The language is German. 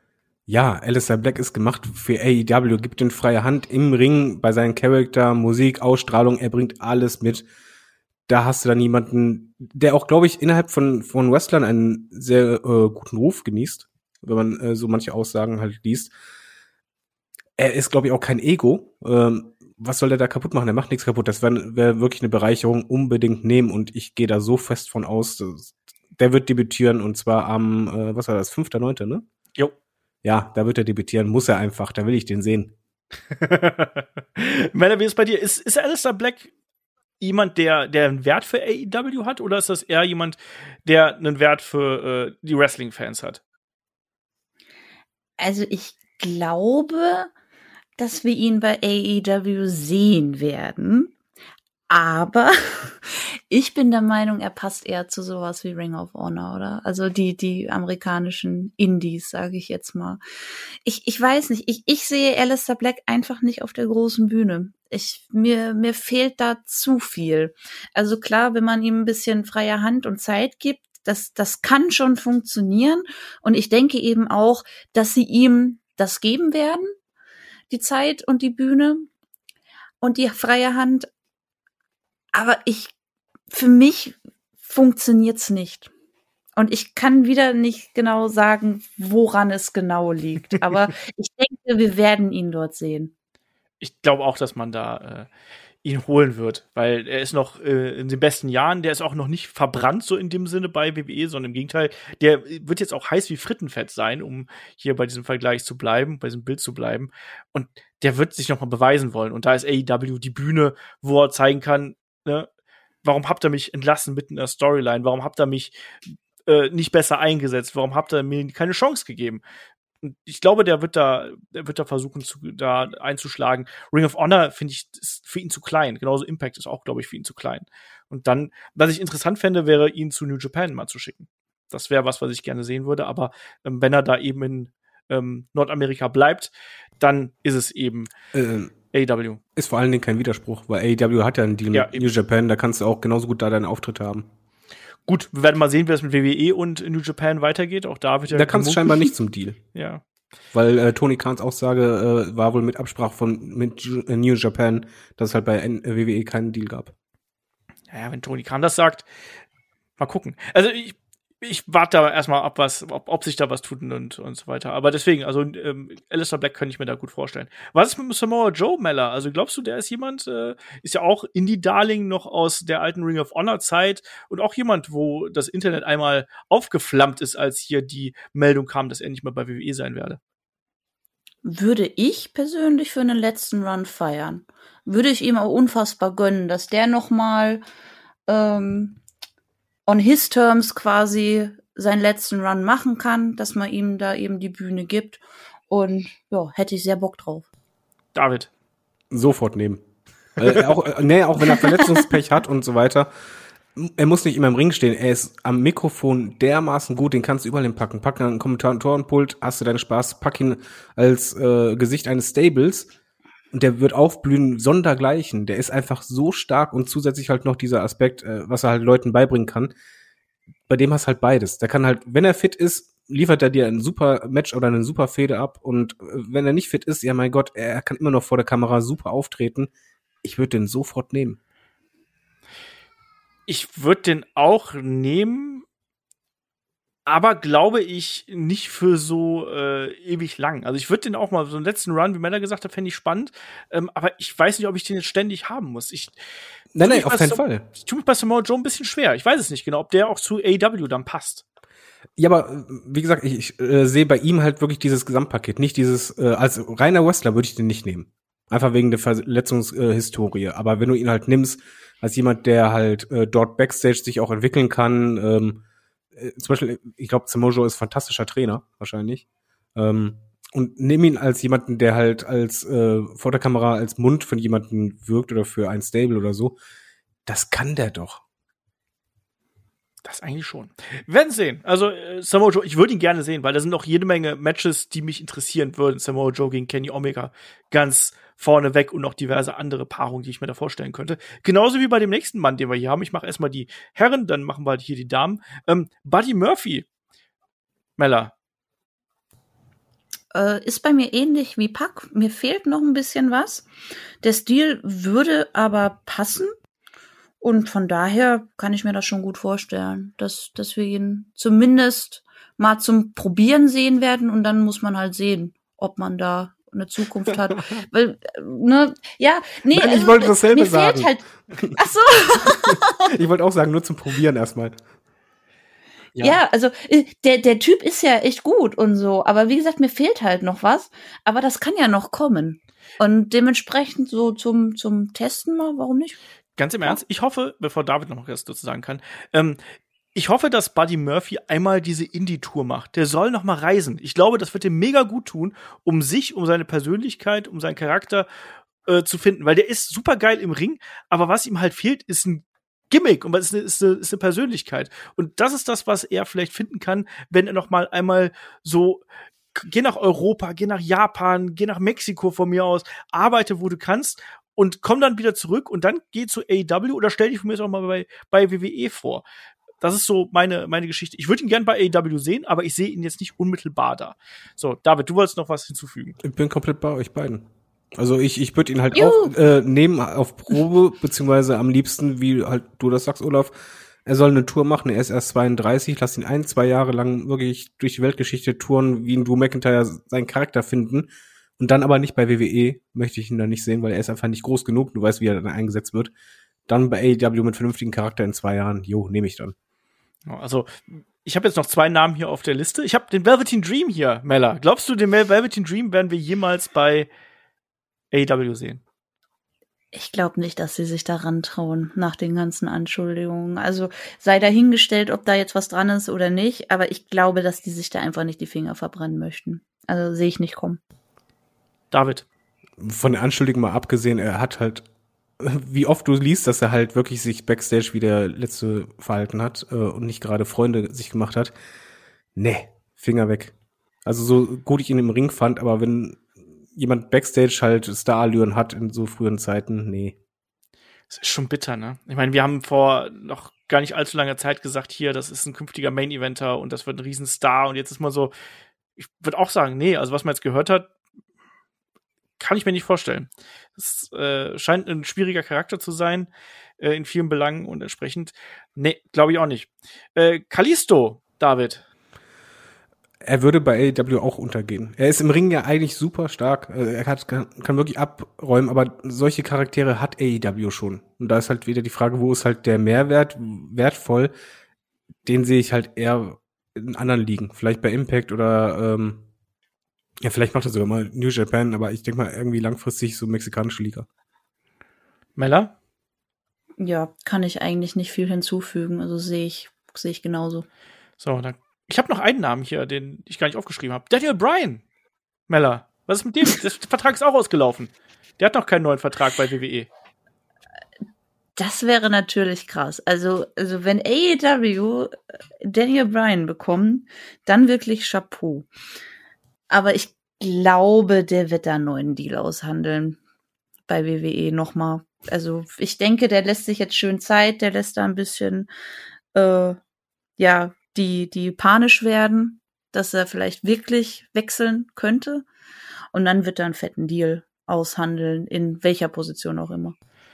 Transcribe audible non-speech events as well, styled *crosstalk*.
Ja, Alistair Black ist gemacht für AEW, gibt den freie Hand im Ring bei seinen Charakter, Musik, Ausstrahlung, er bringt alles mit da hast du dann jemanden, der auch, glaube ich, innerhalb von, von Wrestlern einen sehr äh, guten Ruf genießt, wenn man äh, so manche Aussagen halt liest. Er ist, glaube ich, auch kein Ego. Ähm, was soll der da kaputt machen? Er macht nichts kaputt. Das wäre wär wirklich eine Bereicherung. Unbedingt nehmen. Und ich gehe da so fest von aus, dass, der wird debütieren und zwar am, äh, was war das, 5.9., ne? Jo. Ja, da wird er debütieren. Muss er einfach. Da will ich den sehen. *laughs* Männer, wie ist bei dir? Ist, ist Alistair Black jemand, der, der einen Wert für AEW hat, oder ist das eher jemand, der einen Wert für äh, die Wrestling-Fans hat? Also ich glaube, dass wir ihn bei AEW sehen werden. Aber *laughs* ich bin der Meinung, er passt eher zu sowas wie Ring of Honor, oder? Also die, die amerikanischen Indies, sage ich jetzt mal. Ich, ich weiß nicht, ich, ich sehe Alistair Black einfach nicht auf der großen Bühne. Ich, mir, mir fehlt da zu viel. Also klar, wenn man ihm ein bisschen freie Hand und Zeit gibt, das, das kann schon funktionieren. Und ich denke eben auch, dass sie ihm das geben werden, die Zeit und die Bühne und die freie Hand aber ich, für mich funktioniert's nicht. Und ich kann wieder nicht genau sagen, woran es genau liegt. Aber *laughs* ich denke, wir werden ihn dort sehen. Ich glaube auch, dass man da äh, ihn holen wird, weil er ist noch äh, in den besten Jahren, der ist auch noch nicht verbrannt so in dem Sinne bei WWE, sondern im Gegenteil, der wird jetzt auch heiß wie Frittenfett sein, um hier bei diesem Vergleich zu bleiben, bei diesem Bild zu bleiben und der wird sich noch mal beweisen wollen und da ist AEW die Bühne, wo er zeigen kann, ne, warum habt ihr mich entlassen mitten in der Storyline, warum habt ihr mich äh, nicht besser eingesetzt, warum habt ihr mir keine Chance gegeben? ich glaube, der wird da, der wird da versuchen, zu, da einzuschlagen. Ring of Honor finde ich ist für ihn zu klein. Genauso Impact ist auch, glaube ich, für ihn zu klein. Und dann, was ich interessant fände, wäre, ihn zu New Japan mal zu schicken. Das wäre was, was ich gerne sehen würde. Aber ähm, wenn er da eben in ähm, Nordamerika bleibt, dann ist es eben ähm, AEW. Ist vor allen Dingen kein Widerspruch, weil AEW hat ja einen Deal ja, mit. New Japan, da kannst du auch genauso gut da deinen Auftritt haben. Gut, wir werden mal sehen, wie es mit WWE und New Japan weitergeht. Auch da wird ja. Da kam es scheinbar nicht zum Deal. *laughs* Ja. Weil äh, Tony Kahns Aussage äh, war wohl mit Absprache von mit äh, New Japan, dass es halt bei N WWE keinen Deal gab. Ja, wenn Tony Khan das sagt, mal gucken. Also ich ich warte da erstmal ab, was, ob, ob sich da was tut und, und so weiter. Aber deswegen, also ähm, Alistair Black könnte ich mir da gut vorstellen. Was ist mit Samoa Joe Meller? Also glaubst du, der ist jemand, äh, ist ja auch Indie-Darling noch aus der alten Ring of Honor-Zeit und auch jemand, wo das Internet einmal aufgeflammt ist, als hier die Meldung kam, dass er nicht mehr bei WWE sein werde. Würde ich persönlich für einen letzten Run feiern. Würde ich ihm auch unfassbar gönnen, dass der noch mal ähm, on his terms quasi seinen letzten Run machen kann, dass man ihm da eben die Bühne gibt. Und ja, hätte ich sehr Bock drauf. David. Sofort nehmen. äh, auch, äh, nee, auch wenn er Verletzungspech hat und so weiter. Er muss nicht immer im Ring stehen. Er ist am Mikrofon dermaßen gut, den kannst du überall hinpacken. Pack ihn an einen Kommentatorenpult, hast du deinen Spaß, pack ihn als äh, Gesicht eines Stables und der wird aufblühen sondergleichen. Der ist einfach so stark und zusätzlich halt noch dieser Aspekt, äh, was er halt Leuten beibringen kann. Bei dem hast halt beides. Der kann halt, wenn er fit ist, liefert er dir ein super Match oder eine super Fehde ab. Und äh, wenn er nicht fit ist, ja mein Gott, er kann immer noch vor der Kamera super auftreten. Ich würde den sofort nehmen. Ich würde den auch nehmen, aber glaube ich nicht für so äh, ewig lang. Also ich würde den auch mal so einen letzten Run, wie Männer gesagt hat, fände ich spannend. Ähm, aber ich weiß nicht, ob ich den jetzt ständig haben muss. Ich nein, nein, auf keinen Fall. Ich tue mich bei Samoa Joe ein bisschen schwer. Ich weiß es nicht genau, ob der auch zu AW dann passt. Ja, aber wie gesagt, ich, ich äh, sehe bei ihm halt wirklich dieses Gesamtpaket, nicht dieses äh, als reiner Wrestler würde ich den nicht nehmen. Einfach wegen der Verletzungshistorie. Äh, aber wenn du ihn halt nimmst als jemand, der halt äh, dort backstage sich auch entwickeln kann, ähm, äh, zum Beispiel, ich glaube, Samojo ist fantastischer Trainer, wahrscheinlich. Ähm, und nimm ihn als jemanden, der halt als äh, vor der Kamera als Mund von jemanden wirkt oder für ein Stable oder so. Das kann der doch. Das eigentlich schon. Wir werden sehen. Also äh, Samoa Joe, ich würde ihn gerne sehen, weil da sind noch jede Menge Matches, die mich interessieren würden. Samoa Joe gegen Kenny Omega ganz vorneweg und noch diverse andere Paarungen, die ich mir da vorstellen könnte. Genauso wie bei dem nächsten Mann, den wir hier haben. Ich mache erstmal die Herren, dann machen wir hier die Damen. Ähm, Buddy Murphy. Mella. Äh, ist bei mir ähnlich wie Pack. Mir fehlt noch ein bisschen was. Der Stil würde aber passen. Und von daher kann ich mir das schon gut vorstellen, dass, dass wir ihn zumindest mal zum Probieren sehen werden und dann muss man halt sehen, ob man da eine Zukunft hat. *laughs* Weil, ne, ja, nee, Nein, ich also, wollte dasselbe mir sagen. Fehlt halt, *laughs* ach so. *laughs* ich wollte auch sagen, nur zum Probieren erstmal. Ja. ja, also äh, der, der Typ ist ja echt gut und so, aber wie gesagt, mir fehlt halt noch was, aber das kann ja noch kommen. Und dementsprechend so zum, zum Testen mal, warum nicht? Ganz im Ernst, ich hoffe, bevor David noch was dazu sagen kann, ähm, ich hoffe, dass Buddy Murphy einmal diese Indie-Tour macht. Der soll noch mal reisen. Ich glaube, das wird ihm mega gut tun, um sich, um seine Persönlichkeit, um seinen Charakter äh, zu finden, weil der ist super geil im Ring, aber was ihm halt fehlt, ist ein Gimmick und was ist eine, ist, eine, ist eine Persönlichkeit. Und das ist das, was er vielleicht finden kann, wenn er noch mal einmal so geh nach Europa, geh nach Japan, geh nach Mexiko von mir aus, arbeite, wo du kannst und komm dann wieder zurück und dann geh zu AEW oder stell dich von mir auch mal bei, bei WWE vor. Das ist so meine, meine Geschichte. Ich würde ihn gern bei AEW sehen, aber ich sehe ihn jetzt nicht unmittelbar da. So, David, du wolltest noch was hinzufügen. Ich bin komplett bei euch beiden. Also ich, ich würde ihn halt Juhu. auch äh, nehmen auf Probe, *laughs* beziehungsweise am liebsten, wie halt du das sagst, Olaf, er soll eine Tour machen, er ist erst 32, lass ihn ein, zwei Jahre lang wirklich durch die Weltgeschichte touren, wie ein Drew McIntyre seinen Charakter finden. Und dann aber nicht bei WWE, möchte ich ihn da nicht sehen, weil er ist einfach nicht groß genug, du weißt, wie er dann eingesetzt wird. Dann bei AEW mit vernünftigen Charakter in zwei Jahren, jo, nehme ich dann. Also, ich habe jetzt noch zwei Namen hier auf der Liste. Ich habe den Velveteen Dream hier, Mella. Glaubst du, den Velveteen Dream werden wir jemals bei AEW sehen? Ich glaube nicht, dass sie sich daran trauen, nach den ganzen Anschuldigungen. Also sei dahingestellt, ob da jetzt was dran ist oder nicht, aber ich glaube, dass die sich da einfach nicht die Finger verbrennen möchten. Also sehe ich nicht kommen. David. Von der Anschuldigung mal abgesehen, er hat halt, wie oft du liest, dass er halt wirklich sich backstage wie der letzte verhalten hat äh, und nicht gerade Freunde sich gemacht hat. Nee, Finger weg. Also so gut ich ihn im Ring fand, aber wenn jemand backstage halt Starallüren hat in so frühen Zeiten, nee. Das ist schon bitter, ne? Ich meine, wir haben vor noch gar nicht allzu langer Zeit gesagt, hier, das ist ein künftiger Main-Eventer und das wird ein Riesenstar und jetzt ist man so, ich würde auch sagen, nee, also was man jetzt gehört hat, kann ich mir nicht vorstellen. Das äh, scheint ein schwieriger Charakter zu sein äh, in vielen Belangen und entsprechend, nee, glaube ich auch nicht. Äh, Kalisto, David. Er würde bei AEW auch untergehen. Er ist im Ring ja eigentlich super stark. Äh, Er hat, kann, kann wirklich abräumen, aber solche Charaktere hat AEW schon. Und da ist halt wieder die Frage, wo ist halt der Mehrwert wertvoll? Den sehe ich halt eher in anderen Ligen. Vielleicht bei Impact oder ähm, ja, vielleicht macht er sogar mal New Japan, aber ich denke mal irgendwie langfristig so mexikanische Liga. Mella? Ja, kann ich eigentlich nicht viel hinzufügen. Also sehe ich, sehe ich genauso. So, dann. Ich habe noch einen Namen hier, den ich gar nicht aufgeschrieben habe. Daniel Bryan. Mella. Was ist mit dem? Der *laughs* Vertrag ist auch ausgelaufen. Der hat noch keinen neuen Vertrag bei WWE. Das wäre natürlich krass. Also, also wenn AEW Daniel Bryan bekommen, dann wirklich Chapeau. Aber ich glaube, der wird da einen neuen Deal aushandeln bei WWE nochmal. Also ich denke, der lässt sich jetzt schön Zeit, der lässt da ein bisschen, äh, ja, die, die panisch werden, dass er vielleicht wirklich wechseln könnte. Und dann wird er einen fetten Deal aushandeln, in welcher Position auch immer.